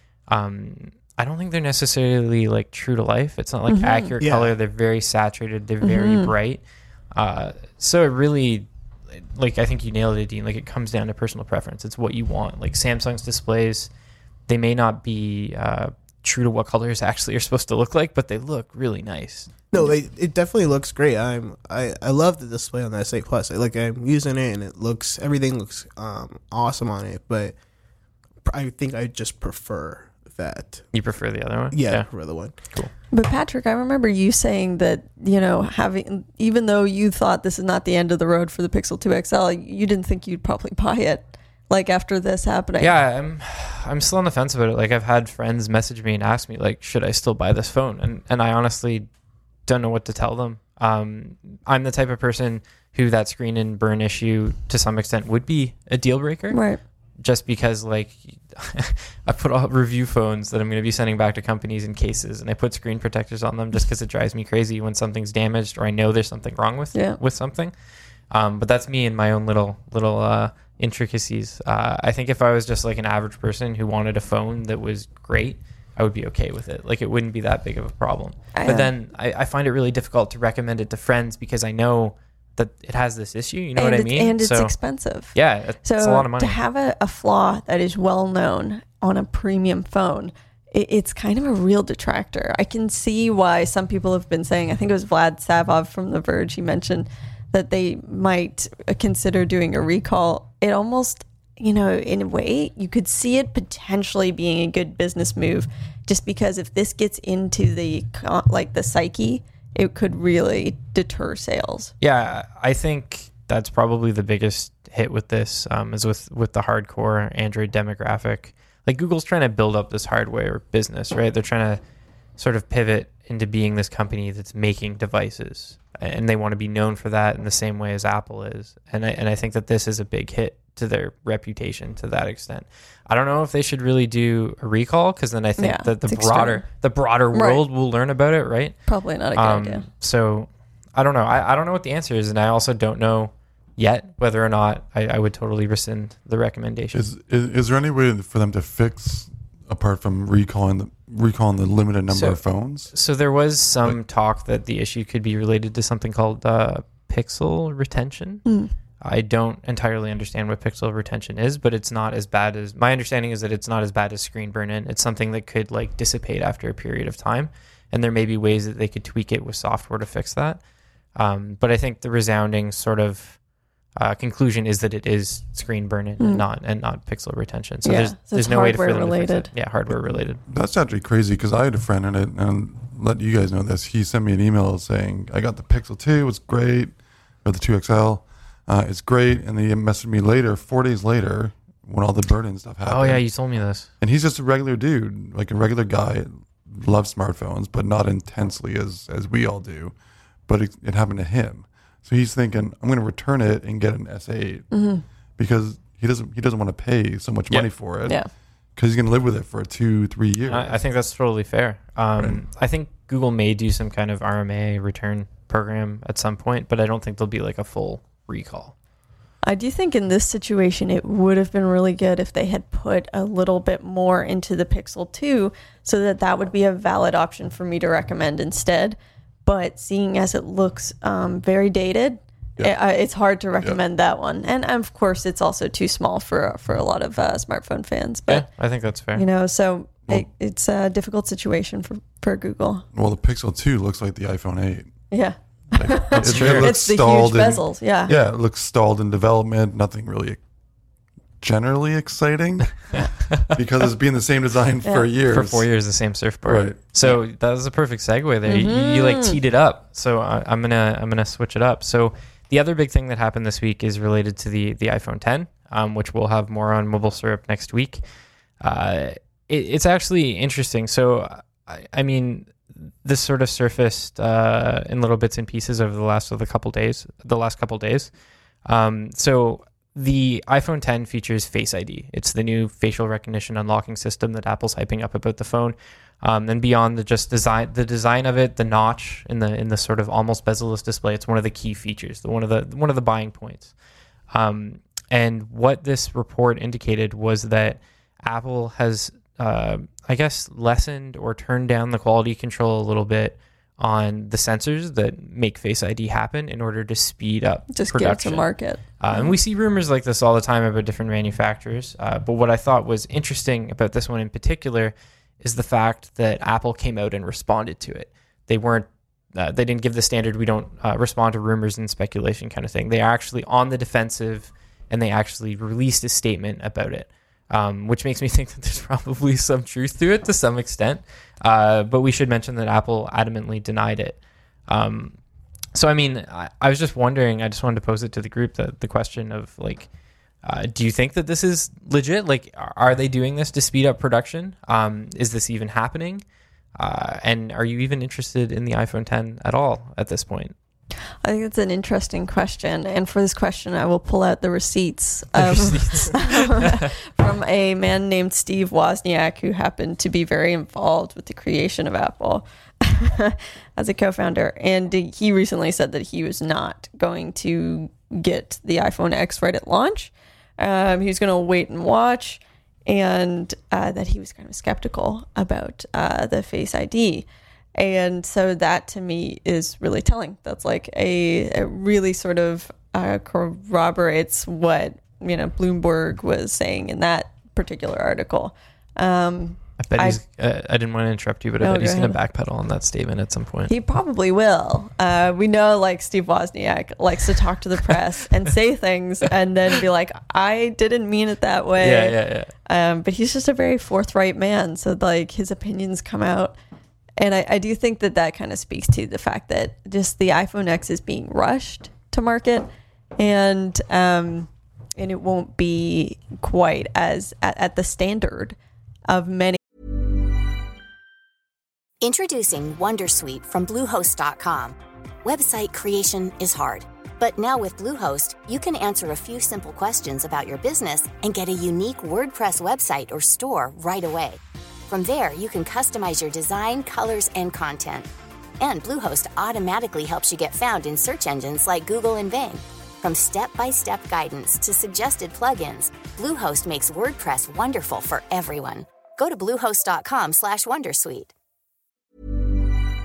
um, I don't think they're necessarily like true to life. It's not like accurate Yeah. color. They're very saturated. They're very bright. Uh, so it really like I think you nailed it, Dean. Like it comes down to personal preference. It's what you want. Like Samsung's displays, they may not be uh, true to what colors actually are supposed to look like, but they look really nice. No, they, it definitely looks great. I'm I, I love the display on the S8 Plus. Like I'm using it and it looks everything looks um awesome on it. But I think I just prefer that. You prefer the other one? Yeah, for the one. Cool. But Patrick, I remember you saying that you know having even though you thought this is not the end of the road for the Pixel 2 XL, you didn't think you'd probably buy it. Like after this happening. Yeah, I'm I'm still on the fence about it. Like I've had friends message me and ask me like, should I still buy this phone? And and I honestly don't know what to tell them. Um, I'm the type of person who that screen and burn issue to some extent would be a deal breaker. Right. Just because like I put all review phones that I'm going to be sending back to companies in cases, and I put screen protectors on them just because it drives me crazy when something's damaged or I know there's something wrong with Yeah. with something. Um, but that's me and my own little little uh, intricacies. Uh, I think if I was just like an average person who wanted a phone that was great, I would be okay with it. Like it wouldn't be that big of a problem. I- but then I, I find it really difficult to recommend it to friends because I know that it has this issue. You know and what I mean? And it's expensive. yeah, it's, So it's a lot of money. to have a, a flaw that is well known on a premium phone, it, it's kind of a real detractor. I can see why some people have been saying. I think it was Vlad Savov from The Verge. He mentioned that they might consider doing a recall. It almost, you know, in a way, you could see it potentially being a good business move, just because if this gets into the like the psyche, it could really deter sales. Yeah, I think that's probably the biggest hit with this um, is with with the hardcore Android demographic. Like Google's trying to build up this hardware business, right? They're trying to sort of pivot into being this company that's making devices, and they want to be known for that in the same way as Apple is. And I, and I think that this is a big hit to their reputation to that extent. I don't know if they should really do a recall because then I think Yeah, that the it's extreme. broader the broader Right. world will learn about it, right? Probably not a good Um, idea. So I don't know. I, I don't know what the answer is, and I also don't know yet whether or not I, I would totally rescind the recommendation. Is, is is there any way for them to fix apart from recalling the recalling the limited number So- of phones? so there was some talk that the issue could be related to something called uh, pixel retention. Mm. I don't entirely understand what pixel retention is, but it's not as bad as my understanding is that it's not as bad as screen burn in. It's something that could like dissipate after a period of time, and there may be ways that they could tweak it with software to fix that. Um, but I think the resounding sort of uh, conclusion is that it is screen burn in Mm. and not and not pixel retention. So Yeah, there's so there's no way to for hardware them to fix related. it. Yeah, hardware related. That's actually crazy because I had a friend in it, and let you guys know this. He sent me an email saying, "I got the Pixel 2. It's great, or the 2XL. Uh, it's great." And then he messaged me later, four days later, when all the burn-in stuff happened. Oh yeah, you told me this. and he's just a regular dude, like a regular guy, loves smartphones, but not intensely as as we all do. But it, it happened to him, so he's thinking, "I'm going to return it and get an S8 because he doesn't he doesn't want to pay so much Yeah. money for it Yeah. because he's going to live with it for two three years." I, I think that's totally fair. Um, Right. I think Google may do some kind of RMA return program at some point, but I don't think there'll be like a full recall. I do think in this situation it would have been really good if they had put a little bit more into the Pixel 2 so that that would be a valid option for me to recommend instead. But seeing as it looks um, very dated, Yeah. i- it's hard to recommend that one. And of course, it's also too small for for a lot of uh, smartphone fans. Yeah, But I think that's fair. you know, so Well- it, it's a difficult situation for for Google. well, the Pixel 2 looks like the iPhone 8. Yeah, Like, That's it, true. It looks it's the huge stalled in- bezels. Yeah. yeah, it looks stalled in development. Nothing really generally exciting because it's been the same design for Yeah. years. for four years, the same surfboard. Right. So that was a perfect segue there. You, you like teed it up. So I, I'm gonna I'm gonna switch it up. So the other big thing that happened this week is related to the the iPhone 10, um, which we'll have more on mobile syrup next week. Uh, it, it's actually interesting. So I, I mean, this sort of surfaced uh, in little bits and pieces over the last of the couple days. The last couple days. Um, so the iPhone 10 features Face ID. It's the new facial recognition unlocking system that Apple's hyping up about the phone. Um, and beyond the just design, the design of it, the notch in the in the sort of almost bezel-less display, it's one of the key features, the one of the one of the buying points. Um, and what this report indicated was that Apple has, uh, I guess, lessened or turned down the quality control a little bit on the sensors that make Face ID happen in order to speed up Just get it to market. Uh, and we see rumors like this all the time about different manufacturers. Uh, but what I thought was interesting about this one in particular is the fact that Apple came out and responded to it. They weren't. Uh, they didn't give the standard. We don't uh, respond to rumors and speculation kind of thing. They are actually on the defensive, and they actually released a statement about it. Um, which makes me think that there's probably some truth to it to some extent. Uh, but we should mention that Apple adamantly denied it. Um, so, I mean, I, I was just wondering, I just wanted to pose it to the group the, the question of like, uh, do you think that this is legit? Like, are- are they doing this to speed up production? Um, is this even happening? Uh, and are you even interested in the iPhone 10 at all at this point? I think it's an interesting question. And for this question, I will pull out the receipts from a man named Steve Wozniak, who happened to be very involved with the creation of Apple as a co founder. And he recently said that he was not going to get the iPhone X right at launch. Um, he was going to wait and watch, and uh, that he was kind of skeptical about uh, the Face ID. And so that to me is really telling. That's like a, it really sort of uh, corroborates what you know Bloomberg was saying in that particular article. Um, I bet I- he's. Uh, I didn't want to interrupt you, but I No, bet he's going to backpedal on that statement at some point. he probably will. Uh, we know like Steve Wozniak likes to talk to the press and say things and then be like, "I didn't mean it that way." yeah, yeah, yeah. Um, but he's just a very forthright man. So like his opinions come out. And I, I do think that that kind of speaks to the fact that just the iPhone X is being rushed to market and, um, and it won't be quite as at, at the standard of many Introducing Wondersuite from Bluehost.com. Website creation is hard, but now with Bluehost, you can answer a few simple questions about your business and get a unique WordPress website or store right away. From there, you can customize your design, colors, and content. And Bluehost automatically helps you get found in search engines like Google and Bing. From step-by-step guidance to suggested plugins, Bluehost makes WordPress wonderful for everyone. Go to bluehost.com/wondersuite.